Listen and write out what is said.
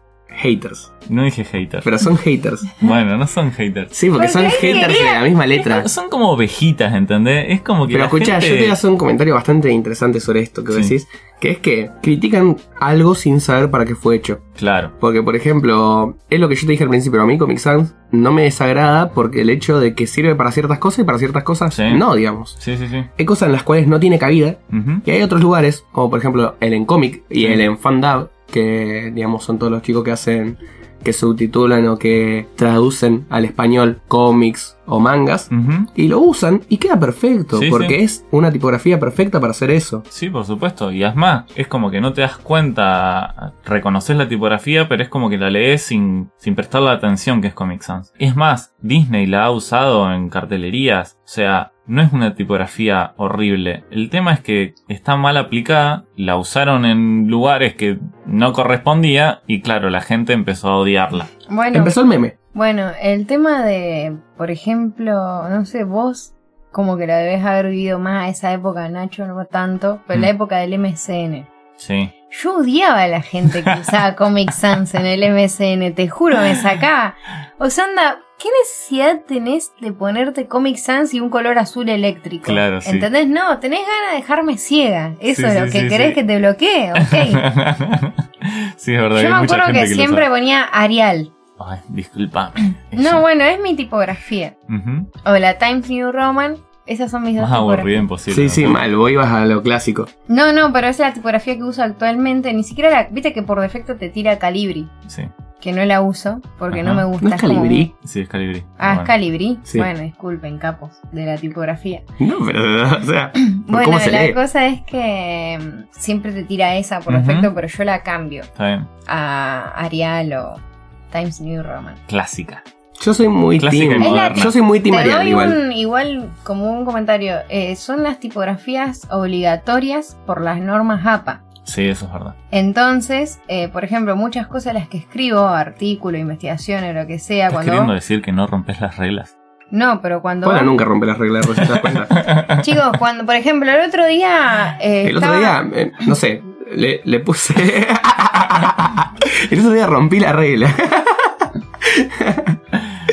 Haters. No dije haters. Pero son haters. Bueno, no son haters. Sí, porque ¿Por son qué haters de la misma letra. Son como ovejitas, ¿entendés? Es como que. Pero la escuchá, gente- yo te voy a hacer un comentario bastante interesante sobre esto que vos Sí. decís, que es que critican algo sin saber para qué fue hecho. Claro. Porque, por ejemplo, es lo que yo te dije al principio, pero a mí Comic Sans no me desagrada porque el hecho de que sirve para ciertas cosas y para ciertas cosas Sí. no, digamos. Sí, sí, sí. Hay cosas en las cuales no tiene cabida Ujú. y hay otros lugares, como por ejemplo el en Comic y Sí. el en Fandab, que digamos son todos los chicos que hacen, que subtitulan o que traducen al español cómics o mangas. Ujú. Y lo usan y queda perfecto, Sí, porque sí. es una tipografía perfecta para hacer eso. Sí, por supuesto. Y es más, es como que no te das cuenta, reconoces la tipografía, pero es como que la lees sin, sin prestarle atención que es Comic Sans. Es más, Disney la ha usado en cartelerías. O sea, no es una tipografía horrible. El tema es que está mal aplicada, la usaron en lugares que no correspondía y claro, la gente empezó a odiarla. Bueno, Empezó el meme. Bueno, el tema de, por ejemplo, no sé, vos como que la debes haber vivido más a esa época, Nacho, no tanto, pero la Mm. época del MSN. Sí. Yo odiaba a la gente que usaba Comic Sans en el MSN, te juro, me sacaba. O sea, anda, ¿qué necesidad tenés de ponerte Comic Sans y un color azul eléctrico? Claro, sí. ¿Entendés? No, tenés ganas de dejarme ciega. Eso Sí, es lo sí, que sí, querés sí. que te bloquee, ok. sí, es verdad. que Yo hay me mucha acuerdo gente que que lo siempre usa. ponía Arial. Ay, disculpa. No, bueno, es mi tipografía. Ujú. o la Times New Roman. Esas son mis dos Más aburrido tipografías. Sí, imposible. sí, ¿no? mal, vos ibas a lo clásico. No, no, pero es la tipografía que uso actualmente. Ni siquiera la. Viste que por defecto te tira Calibri. Sí, Que no la uso porque no Ajá. me gusta. ¿No es como- Calibri? sí, es Calibri. Ah, es Bueno. Calibri. Sí. Bueno, disculpen, capos de la tipografía. No, pero, o sea, Bueno, ¿cómo se la lee? cosa es que mm, siempre te tira esa por Ujú. defecto, pero yo la cambio Está bien. a Arial o Times New Roman. Clásica. Yo soy muy Clásica y team. moderna. Yo soy muy team Te Arial doy igual. un- igual como un comentario. eh, son las tipografías obligatorias por las normas APA. Sí, eso es verdad. Entonces, eh, por ejemplo, muchas cosas las que escribo, artículos, investigaciones, lo que sea, ¿Estás cuando... queriendo vos- decir que no rompes las reglas? No, pero cuando... Bueno, vos- nunca rompe las reglas, Rosy, ¿te das cuenta? Chicos, cuando, por ejemplo, el otro día... eh, El otro estaba- día, eh, no sé, le, le puse. El otro día rompí la regla.